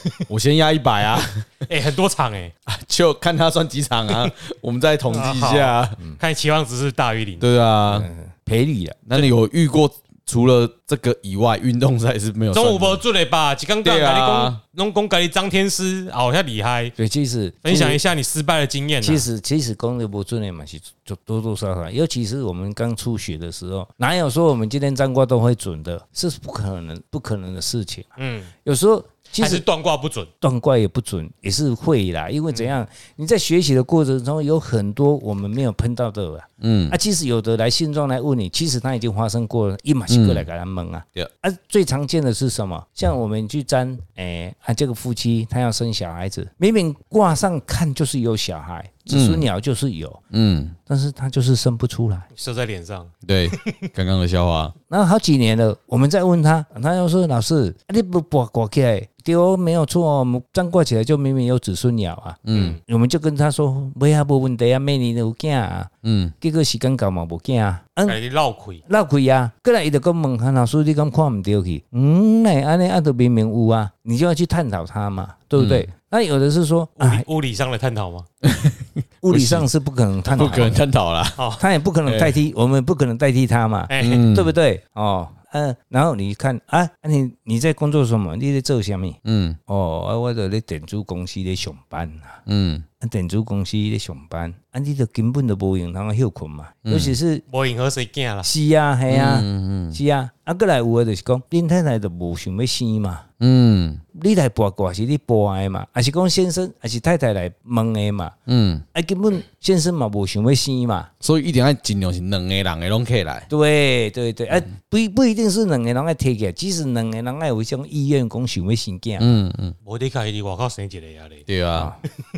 我先压一百啊，哎，很多场哎，就看他算几场啊，我们再统计一下啊，嗯看期望值是大于零。对啊。哎赔礼了，那你有遇过除了这个以外，运动赛是没有算中的？午无准的吧？一刚刚跟对你啊讲，拢讲跟你张天师哦，遐厉害，对，其实分享一下你失败的经验啊。其实其实公的不准的嘛是就多多少少，尤其是我们刚初学的时候，哪有说我们今天占卦都会准的？这是不可能不可能的事情。啊嗯，有时候其还实是断卦不准。断卦也不准，也是会啦。因为怎嗯样，你在学习的过程中有很多我们没有碰到的、啊，嗯，啊，其实有的来信中来问你，其实它已经发生过了，一马是过来给他蒙啊嗯对，嗯啊，最常见的是什么？像我们去占，哎，啊，这个夫妻他要生小孩子，明明卦上看就是有小孩，这只鸟就是有，嗯，但是他就是生不出来。射在脸上，对，刚刚的笑话，然后好几年了，我们再问他，他又说：“老师，啊你不挂挂起来，对哦，没有错哦，我们占卦起来就明明有子孙鸟啊。”嗯，我们就跟他说：“没啊，没问题啊，每年都有囝啊。”嗯，结果时间到嘛，无囝啊。嗯，哎，你闹亏。落开啊，过来伊就讲问韩老师，你敢看唔对去？嗯，那安尼啊，都明明有啊，你就要去探讨它嘛，对不对？嗯那有的是说，物哎理，物理上的探讨吗？物理上是不可能探讨不可的，能探讨啦。他也不可能代替，我们不可能代替他嘛。哎，嗯对不对？哦，嗯、然后你看啊，啊你你在工作什么？你在做什么？嗯哦，啊，我在咧电子公司咧上班啊，嗯，啊，电子公司咧上班，啊，你就根本就无用通休困嘛，嗯尤其是无迎合谁惊啦？是啊，系啊，嗯是啊，啊，过来有的就是讲，恁太太就无想要生嘛，嗯你来博卦是你博的嘛，还是讲先生还是太太来问的嘛？嗯，啊，根本先生嘛无想要生嘛，所以一定要尽量是两个人的拢起来。对对对，啊，嗯不不一定是两个人爱提起来，即使两个人爱有一种意愿讲想要生囝，嗯嗯，无你看伊外口生一个啊咧。对啊，